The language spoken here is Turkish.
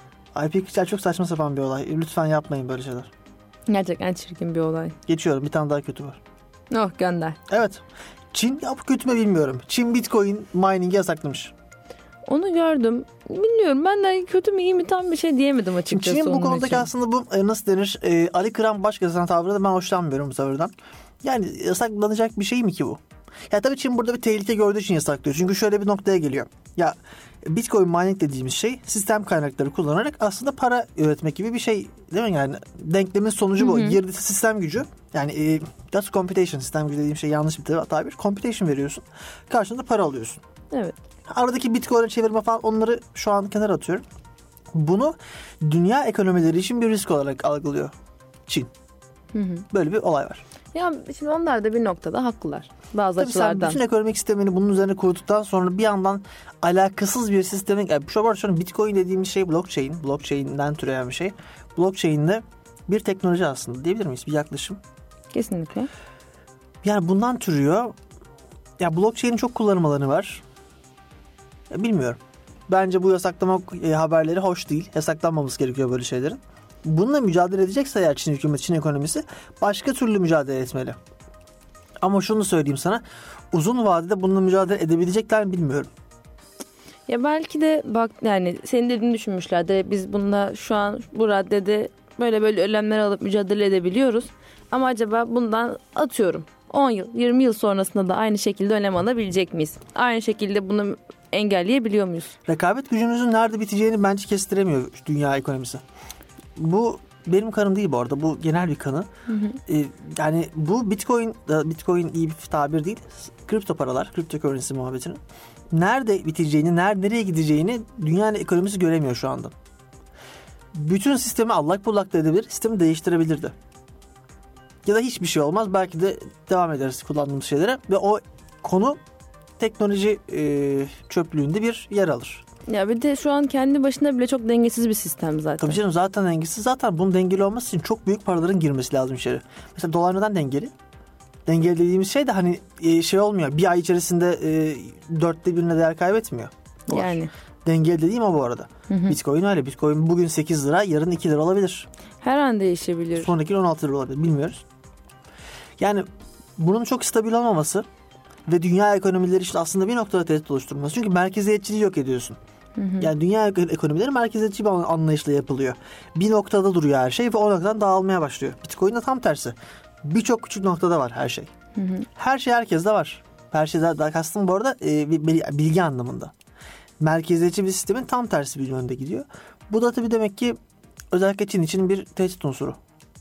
IP kişiler çok saçma sapan bir olay. Lütfen yapmayın böyle şeyler. Gerçekten çirkin bir olay. Geçiyorum bir tane daha kötü var. Oh gönder. Evet. Çin ya bu kötü mü bilmiyorum. Çin Bitcoin mining'i yasaklamış. Onu gördüm. Bilmiyorum ben de kötü mü iyi mi tam bir şey diyemedim Şimdi açıkçası. Çin onun bu konudaki için. aslında bu e, nasıl denir? E, Ali Kıran başkasının tavrı da ben hoşlanmıyorum bu tavırdan. Yani yasaklanacak bir şey mi ki bu? Ya tabii Çin burada bir tehlike gördüğü için yasaklıyor. Çünkü şöyle bir noktaya geliyor. Ya Bitcoin mining dediğimiz şey sistem kaynakları kullanarak aslında para üretmek gibi bir şey değil mi? Yani denklemin sonucu bu. Girdisi sistem gücü. Yani e, that's computation sistem gücü dediğim şey yanlış bir tabir. Computation veriyorsun. Karşılığında para alıyorsun. Evet. Aradaki bitcoin'e çevirme falan onları şu an kenara atıyorum. Bunu dünya ekonomileri için bir risk olarak algılıyor Çin. Böyle bir olay var. Ya şimdi onlar da bir noktada haklılar. Bazı Tabii sen açılardan. bütün ekonomik sistemini bunun üzerine kurduktan sonra bir yandan alakasız bir sistemin... Yani şu an- şu an bitcoin dediğimiz şey blockchain. Blockchain'den türeyen bir şey. Blockchain'de bir teknoloji aslında diyebilir miyiz? Bir yaklaşım. Kesinlikle. Yani bundan türüyor. Ya blockchain'in çok kullanım alanı var. Ya bilmiyorum. Bence bu yasaklama e, haberleri hoş değil. Yasaklanmaması gerekiyor böyle şeylerin. Bununla mücadele edecekse eğer Çin hükümeti, Çin ekonomisi başka türlü mücadele etmeli. Ama şunu söyleyeyim sana. Uzun vadede bununla mücadele edebilecekler mi bilmiyorum. Ya belki de bak yani senin dediğini düşünmüşlerdir. E, Biz bununla şu an bu raddede böyle böyle önlemler alıp mücadele edebiliyoruz. Ama acaba bundan atıyorum 10 yıl 20 yıl sonrasında da aynı şekilde önlem alabilecek miyiz? Aynı şekilde bunu engelleyebiliyor muyuz? Rekabet gücümüzün nerede biteceğini bence kestiremiyor dünya ekonomisi. Bu benim kanım değil bu arada. Bu genel bir kanı. Ee, yani bu Bitcoin, e, Bitcoin iyi bir tabir değil. Kripto paralar, kripto currency muhabbetinin. Nerede biteceğini, nerede nereye gideceğini dünyanın ekonomisi göremiyor şu anda. Bütün sistemi allak bullak da edebilir, sistemi değiştirebilirdi. Ya da hiçbir şey olmaz. Belki de devam ederiz kullandığımız şeylere. Ve o konu teknoloji e, çöplüğünde bir yer alır. Ya bir de şu an kendi başına bile çok dengesiz bir sistem zaten. Tabii canım zaten dengesiz. Zaten bunun dengeli olması için çok büyük paraların girmesi lazım içeri. Mesela dolar neden dengeli? Dengeli dediğimiz şey de hani e, şey olmuyor. Bir ay içerisinde e, dörtte birine değer kaybetmiyor. Dolar. Yani Dengeli dediğim o bu arada. Bitcoin öyle. Bitcoin bugün 8 lira yarın 2 lira olabilir. Her an değişebilir. Sonraki gün 16 lira olabilir. Bilmiyoruz. Yani bunun çok stabil olmaması ve dünya ekonomileri işte aslında bir noktada tehdit oluşturması. Çünkü merkeziyetçiliği yok ediyorsun. Yani dünya ek- ekonomileri merkeziyetçi bir an- anlayışla yapılıyor. Bir noktada duruyor her şey ve o noktadan dağılmaya başlıyor. Bitcoin de tam tersi. Birçok küçük noktada var her şey. Her şey herkeste var. Her şey daha, daha kastım bu arada e, bir- bir- bilgi anlamında. Merkeziyetçi bir sistemin tam tersi bir yönde gidiyor. Bu da tabii demek ki özellikle Çin için bir tehdit unsuru.